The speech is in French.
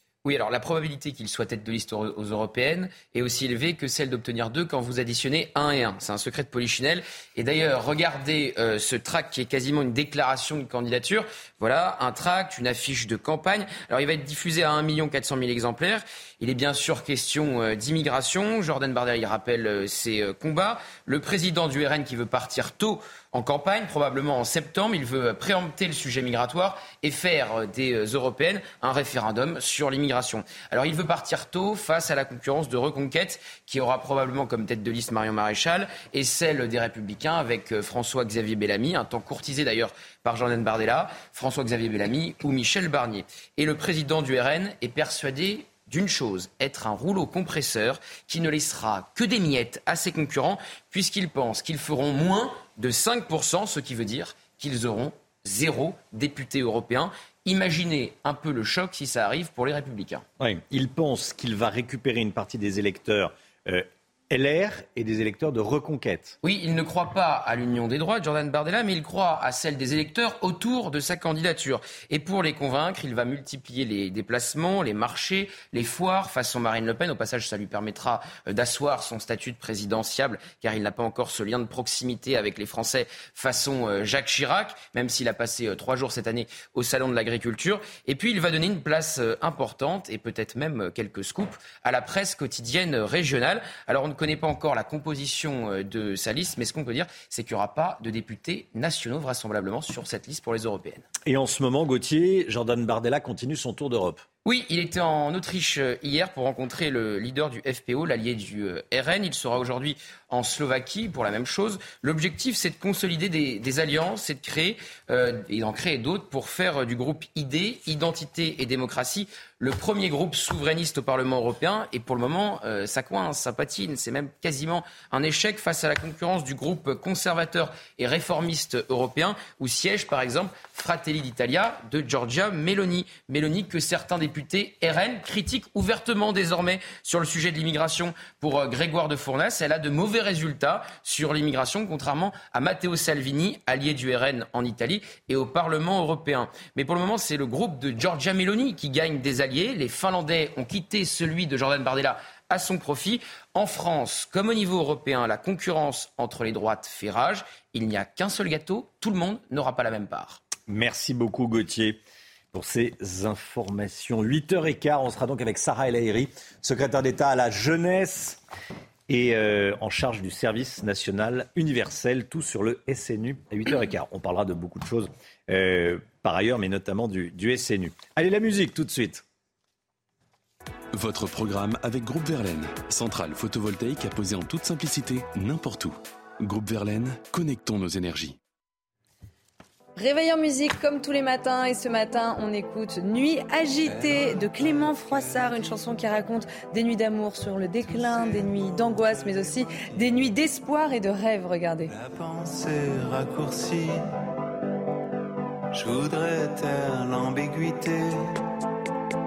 Oui, alors la probabilité qu'il soit tête de liste aux européennes est aussi élevée que celle d'obtenir deux quand vous additionnez un et un. C'est un secret de polichinelle. Et d'ailleurs, regardez euh, ce tract qui est quasiment une déclaration de candidature. Voilà, un tract, une affiche de campagne. Alors il va être diffusé à 1 400 000 exemplaires. Il est bien sûr question euh, d'immigration. Jordan Bardella rappelle euh, ses combats. Le président du RN qui veut partir tôt en campagne, probablement en septembre. Il veut préempter le sujet migratoire et faire des européennes un référendum sur l'immigration. Alors il veut partir tôt face à la concurrence de Reconquête, qui aura probablement comme tête de liste Marion Maréchal, et celle des Républicains avec euh, François-Xavier Bellamy, un temps courtisé d'ailleurs par Jordan Bardella, François-Xavier Bellamy ou Michel Barnier. Et le président du RN est persuadé d'une chose, être un rouleau compresseur qui ne laissera que des miettes à ses concurrents, puisqu'il pense qu'ils feront moins de 5%, ce qui veut dire qu'ils auront zéro député européen. Imaginez un peu le choc si ça arrive pour les républicains. Oui, il pense qu'il va récupérer une partie des électeurs euh, LR et des électeurs de reconquête. Oui, il ne croit pas à l'union des droits, Jordan Bardella, mais il croit à celle des électeurs autour de sa candidature. Et pour les convaincre, il va multiplier les déplacements, les marchés, les foires façon Marine Le Pen. Au passage, ça lui permettra euh, d'asseoir son statut de présidentiable, car il n'a pas encore ce lien de proximité avec les Français façon euh, Jacques Chirac, même s'il a passé euh, trois jours cette année au Salon de l'Agriculture. Et puis, il va donner une place importante, et peut-être même quelques scoops, à la presse quotidienne régionale. Alors, connaît pas encore la composition euh, de sa liste, mais ce qu'on peut dire, c'est qu'il n'y aura pas de députés nationaux vraisemblablement sur cette liste pour les européennes. Et en ce moment, Gauthier, Jordan Bardella continue son tour d'Europe. Oui, il était en Autriche euh, hier pour rencontrer le leader du FPO, l'allié du euh, RN. Il sera aujourd'hui en Slovaquie pour la même chose. L'objectif, c'est de consolider des, alliances et de créer et d'en créer d'autres pour faire du groupe ID, Identité et Démocratie, le premier groupe souverainiste au Parlement européen. Et pour le moment, euh, ça coince, ça patine. C'est même quasiment un échec face à la concurrence du groupe conservateur et réformiste européen, où siège par exemple Fratelli d'Italia de Giorgia Meloni. Meloni que certains députés RN critiquent ouvertement désormais sur le sujet de l'immigration. Pour euh, Grégoire de Fournas, elle a de résultats sur l'immigration, contrairement à Matteo Salvini, allié du RN en Italie et au Parlement européen. Mais pour le moment, c'est le groupe de Giorgia Meloni qui gagne des alliés. Les Finlandais ont quitté celui de Jordan Bardella à son profit. En France, comme au niveau européen, la concurrence entre les droites fait rage. Il n'y a qu'un seul gâteau, tout le monde n'aura pas la même part. Merci beaucoup Gauthier pour ces informations. 8h15, on sera donc avec Sarah El secrétaire d'État à la jeunesse et euh, en charge du service national universel, tout sur le SNU à 8h15. On parlera de beaucoup de choses euh, par ailleurs, mais notamment du, du SNU. Allez, la musique tout de suite. Votre programme avec Groupe Verlaine, centrale photovoltaïque à poser en toute simplicité n'importe où. Groupe Verlaine, connectons nos énergies. Réveil en musique comme tous les matins et ce matin on écoute Nuit agitée de Clément Froissart, une chanson qui raconte des nuits d'amour sur le déclin, des nuits d'angoisse mais aussi des nuits d'espoir et de rêve, regardez. La pensée raccourcie, je voudrais taire l'ambiguïté.